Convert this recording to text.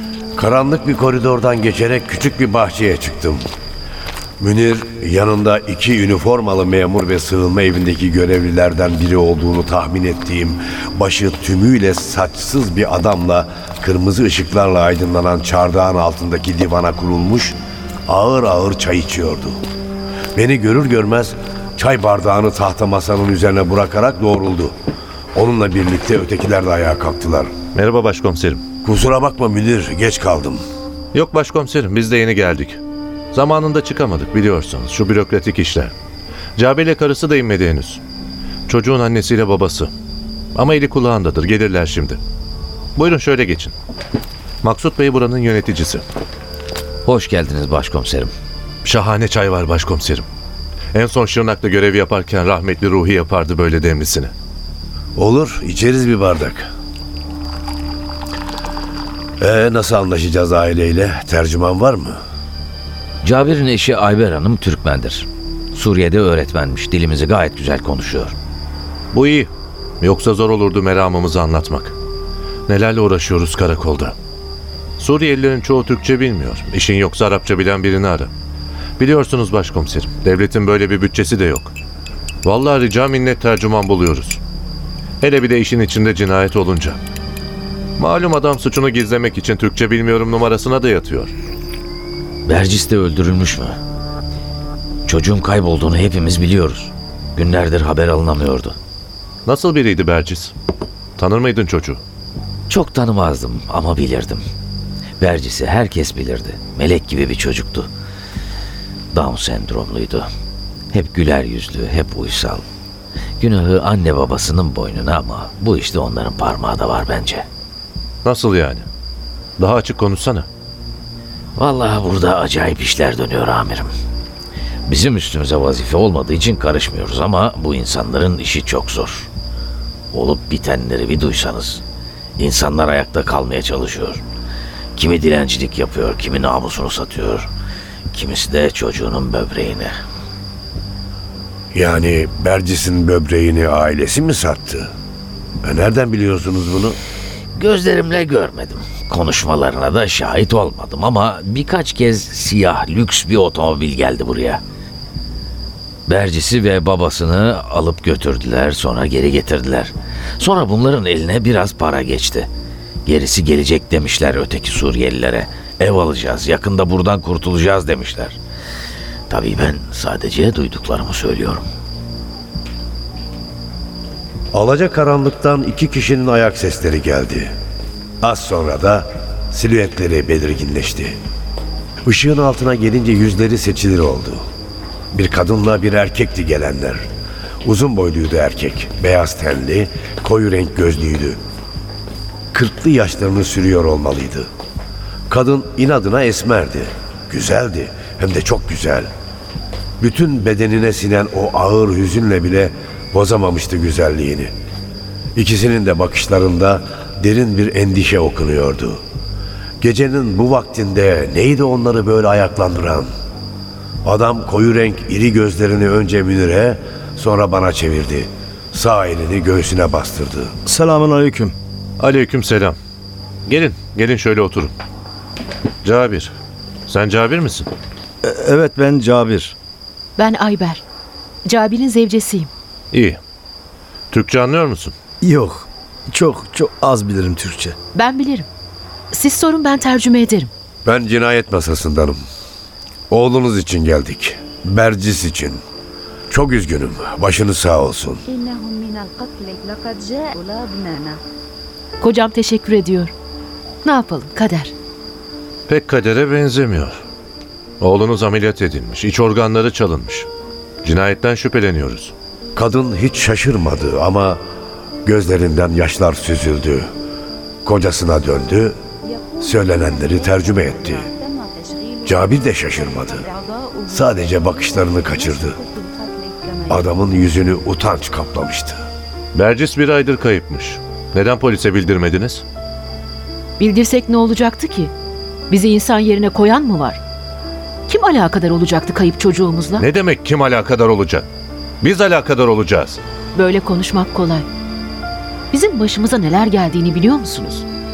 Karanlık bir koridordan geçerek küçük bir bahçeye çıktım. Münir yanında iki üniformalı memur ve sığınma evindeki görevlilerden biri olduğunu tahmin ettiğim başı tümüyle saçsız bir adamla kırmızı ışıklarla aydınlanan çardağın altındaki divana kurulmuş ağır ağır çay içiyordu. Beni görür görmez çay bardağını tahta masanın üzerine bırakarak doğruldu. Onunla birlikte ötekiler de ayağa kalktılar. Merhaba başkomiserim. Kusura bakma Münir geç kaldım. Yok başkomiserim biz de yeni geldik. Zamanında çıkamadık biliyorsunuz şu bürokratik işler. Cabir'le karısı da inmedi henüz. Çocuğun annesiyle babası. Ama eli kulağındadır gelirler şimdi. Buyurun şöyle geçin. Maksut Bey buranın yöneticisi. Hoş geldiniz başkomiserim. Şahane çay var başkomiserim. En son Şırnak'ta görev yaparken rahmetli Ruhi yapardı böyle demlisini. Olur, içeriz bir bardak. Ee, nasıl anlaşacağız aileyle? Tercüman var mı? Cabir'in eşi Ayber Hanım Türkmendir. Suriye'de öğretmenmiş. Dilimizi gayet güzel konuşuyor. Bu iyi. Yoksa zor olurdu meramımızı anlatmak. Nelerle uğraşıyoruz karakolda. Suriyelilerin çoğu Türkçe bilmiyor. İşin yoksa Arapça bilen birini ara. Biliyorsunuz başkomiserim. Devletin böyle bir bütçesi de yok. Vallahi rica minnet tercüman buluyoruz. Hele bir de işin içinde cinayet olunca. Malum adam suçunu gizlemek için Türkçe bilmiyorum numarasına da yatıyor. Bercis de öldürülmüş mü? Çocuğun kaybolduğunu hepimiz biliyoruz. Günlerdir haber alınamıyordu. Nasıl biriydi Bercis? Tanır mıydın çocuğu? Çok tanımazdım ama bilirdim. Bercis'i herkes bilirdi. Melek gibi bir çocuktu. Down sendromluydu. Hep güler yüzlü, hep uysal. Günahı anne babasının boynuna ama bu işte onların parmağı da var bence. Nasıl yani? Daha açık konuşsana. Vallahi burada acayip işler dönüyor amirim. Bizim üstümüze vazife olmadığı için karışmıyoruz ama bu insanların işi çok zor. Olup bitenleri bir duysanız. İnsanlar ayakta kalmaya çalışıyor. Kimi dilencilik yapıyor, kimi namusunu satıyor. Kimisi de çocuğunun böbreğini. Yani Bercis'in böbreğini ailesi mi sattı? E nereden biliyorsunuz bunu? Gözlerimle görmedim. Konuşmalarına da şahit olmadım ama birkaç kez siyah lüks bir otomobil geldi buraya. Bercisi ve babasını alıp götürdüler sonra geri getirdiler. Sonra bunların eline biraz para geçti. Gerisi gelecek demişler öteki Suriyelilere. Ev alacağız yakında buradan kurtulacağız demişler. Tabii ben sadece duyduklarımı söylüyorum. Alaca karanlıktan iki kişinin ayak sesleri geldi. Az sonra da silüetleri belirginleşti. Işığın altına gelince yüzleri seçilir oldu. Bir kadınla bir erkekti gelenler. Uzun boyluydu erkek, beyaz tenli, koyu renk gözlüydü. Kırklı yaşlarını sürüyor olmalıydı. Kadın inadına esmerdi. Güzeldi, hem de çok güzel. Bütün bedenine sinen o ağır hüzünle bile bozamamıştı güzelliğini. İkisinin de bakışlarında derin bir endişe okunuyordu. Gecenin bu vaktinde neydi onları böyle ayaklandıran? Adam koyu renk iri gözlerini önce Münir'e sonra bana çevirdi. Sağ elini göğsüne bastırdı. Selamun aleyküm. Aleyküm selam. Gelin, gelin şöyle oturun. Cabir. Sen Cabir misin? E, evet ben Cabir. Ben Ayber. Cabir'in zevcesiyim. İyi. Türkçe anlıyor musun? Yok. Çok çok az bilirim Türkçe. Ben bilirim. Siz sorun ben tercüme ederim. Ben cinayet masasındanım. Oğlunuz için geldik. Bercis için. Çok üzgünüm. Başınız sağ olsun. Kocam teşekkür ediyor. Ne yapalım kader pek kadere benzemiyor. Oğlunuz ameliyat edilmiş, iç organları çalınmış. Cinayetten şüpheleniyoruz. Kadın hiç şaşırmadı ama gözlerinden yaşlar süzüldü. Kocasına döndü, söylenenleri tercüme etti. Cabir de şaşırmadı. Sadece bakışlarını kaçırdı. Adamın yüzünü utanç kaplamıştı. Bercis bir aydır kayıpmış. Neden polise bildirmediniz? Bildirsek ne olacaktı ki? Bizi insan yerine koyan mı var? Kim alakadar olacaktı kayıp çocuğumuzla? Ne demek kim alakadar olacak? Biz alakadar olacağız. Böyle konuşmak kolay. Bizim başımıza neler geldiğini biliyor musunuz?